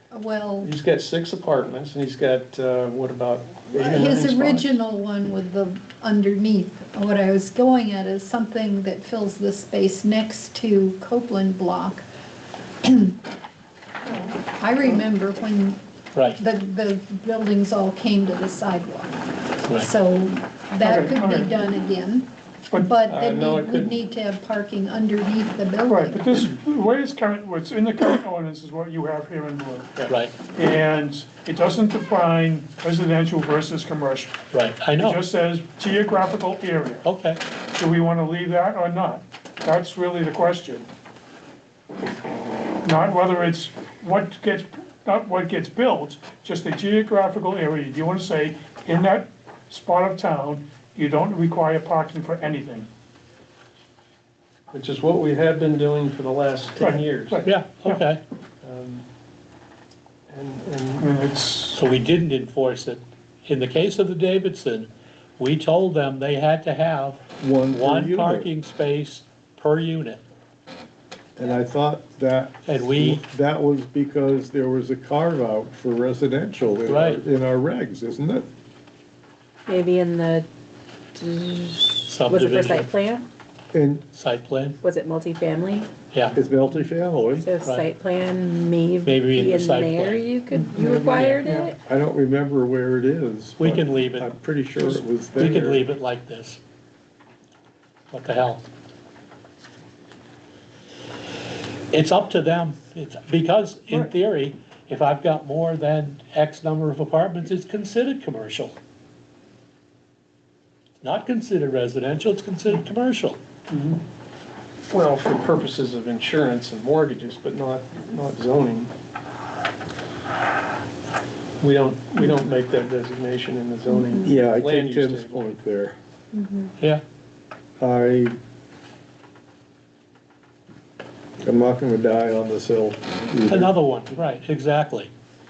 Well, he's got six apartments, and he's got, uh, what about? eight or nine his spots? original one with the underneath, what I was going at is something that fills the space next to Copeland Block. I remember when right, the, the buildings all came to the sidewalk, right. so that Okay, could be alright. done again. But- But Uh, then no, we it would couldn't. need to have parking underneath the right, but building. this, what is current, what's in the current ordinance is what you have here in blue. Right, And it doesn't define residential versus commercial. right, I It know, just says geographical area. okay. Do we want to leave that or not? That's really the question. Not whether it's what gets, not what gets built, just the geographical area. Do you want to say, in that spot of town, you don't require parking for anything? Which is what we have been doing for the last ten Right, years. right. Yeah, okay, And, and I mean, it's, so we didn't enforce it. In the case of the Davidson, we told them they had to have One per one unit. parking space per unit. And I thought that. And we- That was because there was a carve out for residential in our, Right. in our regs, isn't it? maybe in the, was it for Subdivision, site plan? And site plan, Was it multifamily? yeah, it's multifamily. So site plan maybe Maybe in the in site there plan. you could, you required it? I don't remember where it is. We but can leave it. I'm pretty sure it was there. we could leave it like this. What the hell? It's up to them, it's, because in theory, if I've got more than X number of apartments, it's considered commercial. Not considered residential, it's considered commercial. Well, for purposes of insurance and mortgages, but not, not zoning. We don't, we don't make that designation in the zoning. Yeah, I land take use Tim's table. point there. Yeah, I, I'm not gonna die on this hill. either. another one, right, exactly.